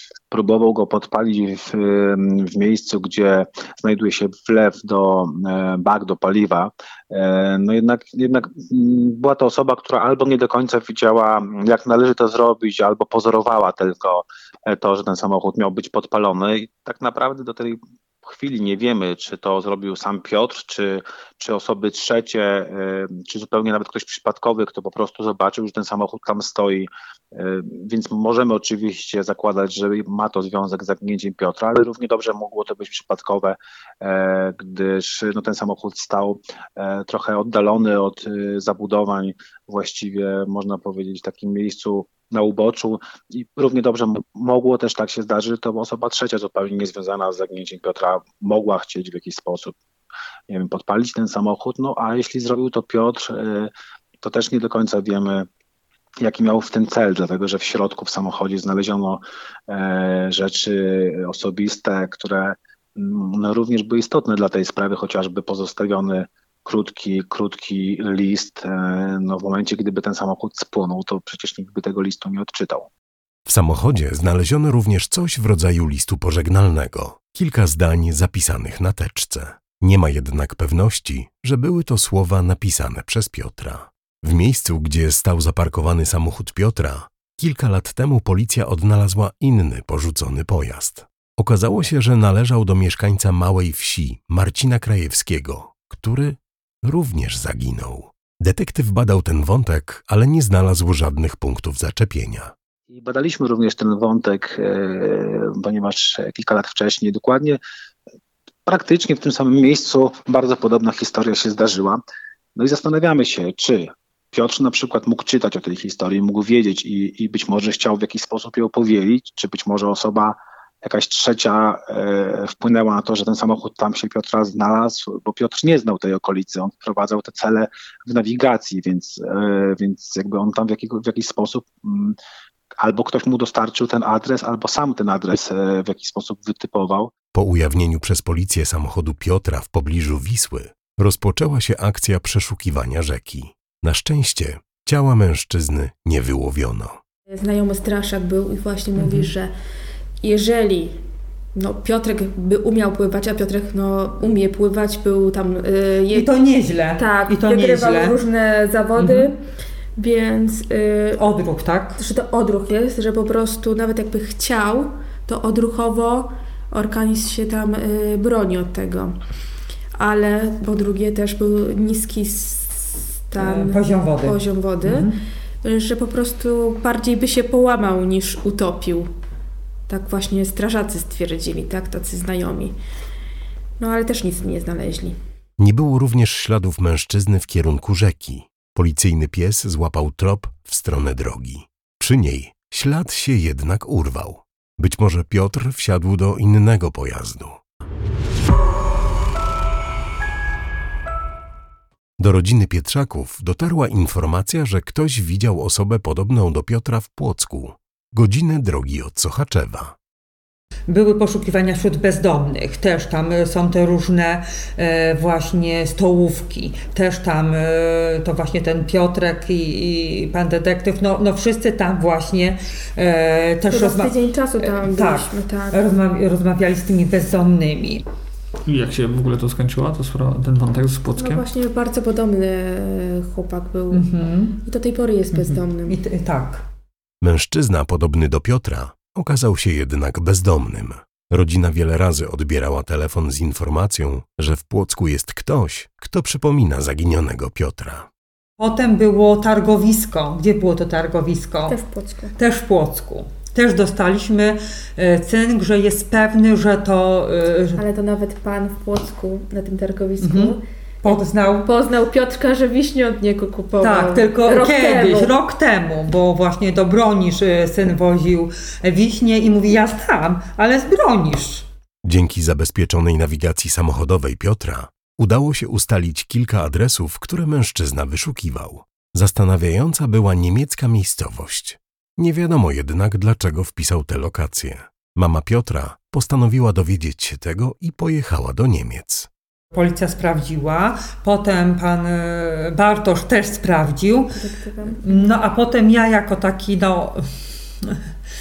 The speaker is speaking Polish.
próbował go podpalić w, w miejscu, gdzie znajduje się wlew do e, bak do paliwa. E, No jednak, jednak mm, była to osoba, która albo nie do końca wiedziała, jak należy to zrobić, albo pozorowała tylko e, to, że ten samochód miał być podpalony. I tak naprawdę do tej chwili nie wiemy, czy to zrobił sam Piotr, czy, czy osoby trzecie, e, czy zupełnie nawet ktoś przypadkowy, kto po prostu zobaczył, że ten samochód tam stoi. E, Więc możemy oczywiście zakładać, że ma to związek z zaginięciem Piotra, ale równie dobrze mogło to być przypadkowe, e, gdyż no, ten samochód stał e, trochę oddalony od e, zabudowań, właściwie można powiedzieć w takim miejscu na uboczu i równie dobrze mogło też tak się zdarzyć, to osoba trzecia zupełnie niezwiązana z zaginięciem Piotra mogła chcieć w jakiś sposób nie wiem, podpalić ten samochód, no a jeśli zrobił to Piotr, y, to też nie do końca wiemy, jaki miał w tym cel, dlatego że w środku w samochodzie znaleziono e, rzeczy osobiste, które no, również były istotne dla tej sprawy, chociażby pozostawiony krótki, krótki list. e, No, w momencie, gdyby ten samochód spłonął, to przecież nikt by tego listu nie odczytał. W samochodzie znaleziono również coś w rodzaju listu pożegnalnego, kilka zdań zapisanych na teczce. Nie ma jednak pewności, że były to słowa napisane przez Piotra. W miejscu, gdzie stał zaparkowany samochód Piotra, kilka lat temu policja odnalazła inny porzucony pojazd. Okazało się, że należał do mieszkańca małej wsi Marcina Krajewskiego, który również zaginął. Detektyw badał ten wątek, ale nie znalazł żadnych punktów zaczepienia. Badaliśmy również ten wątek, e, ponieważ kilka lat wcześniej, dokładnie praktycznie w tym samym miejscu, bardzo podobna historia się zdarzyła. No i zastanawiamy się, czy Piotr na przykład mógł czytać o tej historii, mógł wiedzieć i, i być może chciał w jakiś sposób ją powielić, czy być może osoba jakaś trzecia e, wpłynęła na to, że ten samochód tam się Piotra znalazł, bo Piotr nie znał tej okolicy, on wprowadzał te cele w nawigacji, więc, e, więc jakby on tam w, jakiego, w jakiś sposób mm, albo ktoś mu dostarczył ten adres, albo sam ten adres e, w jakiś sposób wytypował. Po ujawnieniu przez policję samochodu Piotra w pobliżu Wisły rozpoczęła się akcja przeszukiwania rzeki. Na szczęście ciała mężczyzny nie wyłowiono. Znajomy straszak był i właśnie Mhm. mówi, że jeżeli no, Piotrek by umiał pływać, a Piotrek no, umie pływać, był tam... y, je- I to nieźle. tak, I to wygrywał nieźle. różne zawody, Mhm. więc y, Odruch, tak? że to odruch jest, że po prostu nawet jakby chciał, to odruchowo organizm się tam y, broni od tego. ale po drugie też był niski stan, E, poziom wody. poziom wody Mhm. że po prostu bardziej by się połamał niż utopił. Tak właśnie strażacy stwierdzili, tak, tacy znajomi. No ale też nic nie znaleźli. Nie było również śladów mężczyzny w kierunku rzeki. Policyjny pies złapał trop w stronę drogi. Przy niej ślad się jednak urwał. Być może Piotr wsiadł do innego pojazdu. Do rodziny Pietrzaków dotarła informacja, że ktoś widział osobę podobną do Piotra w Płocku. Godzinę drogi od Sochaczewa. Były poszukiwania wśród bezdomnych, też tam e, są te różne e, właśnie stołówki, też tam e, to właśnie ten Piotrek i, i pan detektyw, no, no wszyscy tam właśnie e, też Chyba z rozma- tydzień czasu tam tak, byliśmy, tak. rozma- rozmawiali z tymi bezdomnymi. I jak się w ogóle to skończyło, to sprawa, ten wątek z No Płockiem? właśnie bardzo podobny chłopak był. Mhm. I do tej pory jest bezdomnym. I, t- tak. Mężczyzna podobny do Piotra okazał się jednak bezdomnym. Rodzina wiele razy odbierała telefon z informacją, że w Płocku jest ktoś, kto przypomina zaginionego Piotra. Potem było targowisko. Gdzie było to targowisko? Też w Płocku. Też w Płocku. Też dostaliśmy e, cynk, że jest pewny, że to e, że Ale to nawet pan w Płocku na tym targowisku Mhm. Poznał. poznał Piotrka, że wiśnie od niego kupował. Tak, tylko rok kiedyś, temu. rok temu, bo właśnie do Bronisz e, syn woził wiśnie i mówi, ja tam, ale z Bronisz. Dzięki zabezpieczonej nawigacji samochodowej Piotra udało się ustalić kilka adresów, które mężczyzna wyszukiwał. Zastanawiająca była niemiecka miejscowość. Nie wiadomo jednak, dlaczego wpisał te lokacje. Mama Piotra postanowiła dowiedzieć się tego i pojechała do Niemiec. Policja sprawdziła, potem pan e, Bartosz też sprawdził, no a potem ja jako taki, no...